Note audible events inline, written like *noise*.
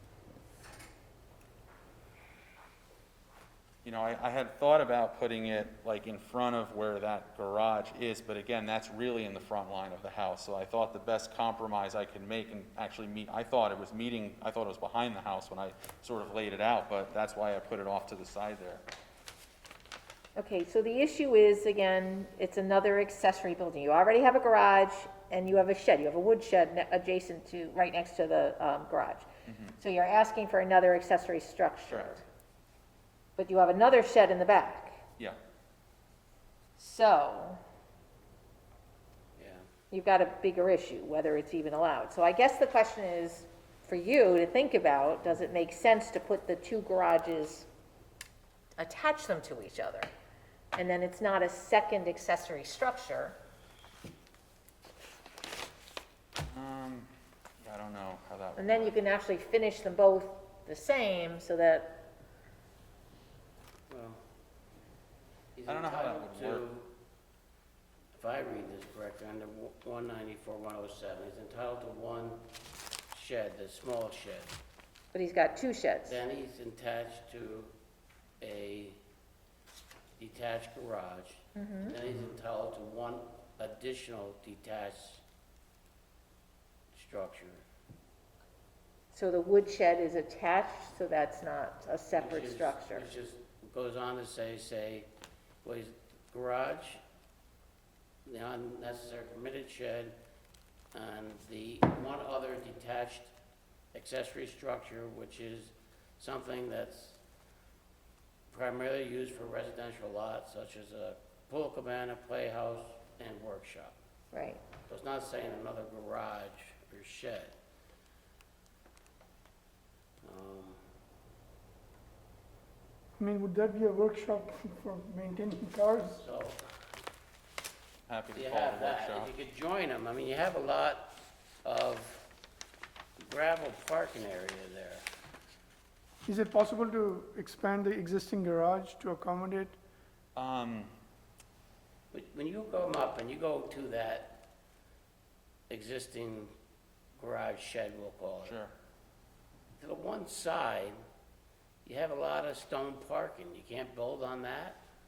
You know, I, I had thought about putting it like in front of where that garage is, but again, that's really in the front line of the house. So I thought the best compromise I could make and actually meet, I thought it was meeting, I thought it was behind the house when I sort of laid it out, but that's why I put it off to the side there. Okay, so the issue is, again, it's another accessory building. You already have a garage and you have a shed, you have a wood shed ne- adjacent to, right next to the um, garage. So you're asking for another accessory structure. Mm-hmm. Correct. But you have another shed in the back. Yeah, So Yeah. you've got a bigger issue, whether it's even allowed. So I guess the question is, for you to think about, does it make sense to put the two garages, attach them to each other? And then it's not a second accessory structure. um, I don't know how that would. And then you can actually finish them both the same so that, Well, he's I don't know how that entitled would work. to- If I read this correctly, under one ninety-four, one oh seven, he's entitled to one shed, the small shed. but he's got two sheds. Then he's attached to a detached garage. Then he's entitled to one additional detached structure. So the wood shed is attached, so that's not a which separate is- structure. Which just goes on to say, say, well, his garage, the unnecessary permitted shed, and the one other detached accessory structure, which is something that's primarily used for residential lots, such as a pool cabana, playhouse, and workshop. Right. So it's not saying another garage or shed. Um, I mean, would that be a workshop *laughs* for maintaining cars? So, Happy You to call have it a that, workshop. if you could join them, I mean, you have a lot of gravel parking area there. Is it possible to expand the existing garage to accommodate? Um, But When you go up and you go to that existing garage shed, we'll call it, sure. to the one side, you have a lot of stone parking, you can't build on that?